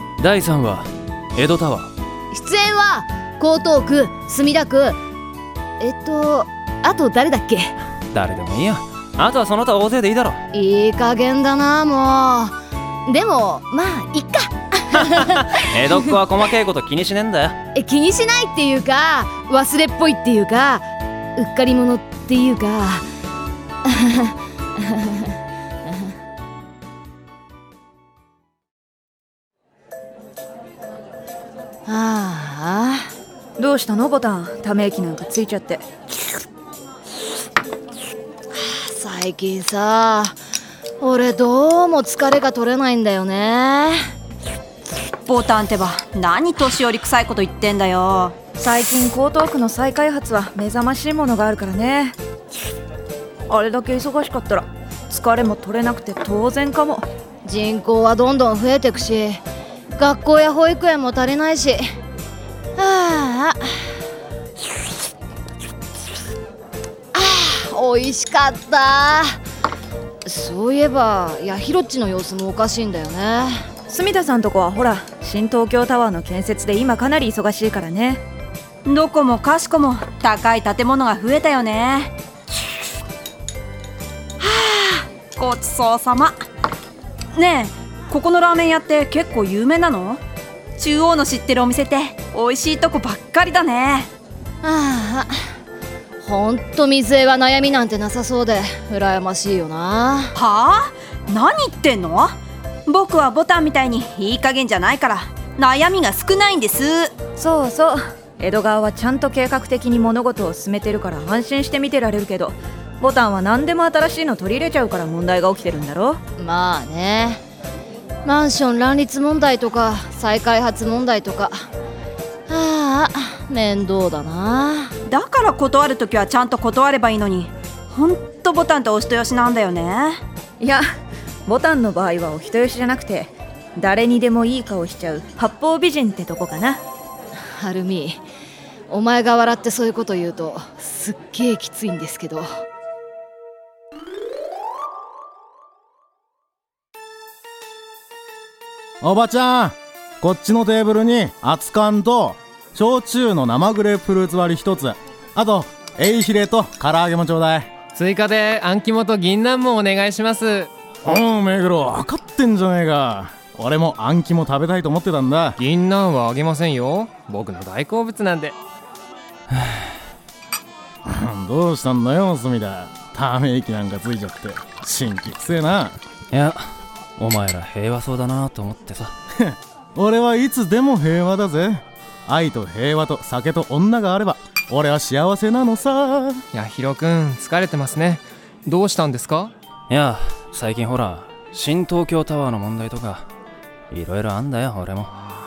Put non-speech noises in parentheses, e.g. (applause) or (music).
第3話江戸タワー出演は江東区墨田区えっとあと誰だっけ誰でもいいやあとはその他大勢でいいだろいい加減だなもうでもまあいっか江戸っ子は細けいこと気にしねえんだよえ気にしないっていうか忘れっぽいっていうかうっかり者っていうか (laughs) ああどうしたのボタンため息なんかついちゃって最近さ俺どうも疲れが取れないんだよねボタンってば何年寄り臭いこと言ってんだよ最近江東区の再開発は目覚ましいものがあるからねあれだけ忙しかったら疲れも取れなくて当然かも人口はどんどん増えてくし学校や保育園も足りないしはあああ美味しかったそういえばヤヒロッチの様子もおかしいんだよね住田さんとこはほら新東京タワーの建設で今かなり忙しいからねどこもかしこも高い建物が増えたよねはあごちそうさまねえここのラーメン屋って結構有名なの中央の知ってるお店って美味しいとこばっかりだねああほんと水江は悩みなんてなさそうで羨ましいよなはあ何言ってんの僕はボタンみたいにいい加減じゃないから悩みが少ないんですそうそう江戸川はちゃんと計画的に物事を進めてるから安心して見てられるけどボタンは何でも新しいの取り入れちゃうから問題が起きてるんだろまあねマンション乱立問題とか再開発問題とかああ面倒だなだから断るときはちゃんと断ればいいのにほんとボタンとお人よしなんだよねいやボタンの場合はお人よしじゃなくて誰にでもいい顔しちゃう八方美人ってとこかなはるみお前が笑ってそういうこと言うとすっげえきついんですけどおばちゃんこっちのテーブルに熱燗と焼酎の生グレープフルーツ割り一つあとエイヒレと唐揚げもちょうだい追加であん肝と銀杏もお願いしますうん目黒分かってんじゃねえか俺もあん肝食べたいと思ってたんだ (laughs) 銀杏はあげませんよ僕の大好物なんでうんどうしたんだよ隅田ため息なんかついちゃって神気くせえないやお前ら平和そうだなと思ってさ俺はいつでも平和だぜ愛と平和と酒と女があれば俺は幸せなのさいやひろくん疲れてますねどうしたんですかいや最近ほら新東京タワーの問題とかいろいろあんだよ俺も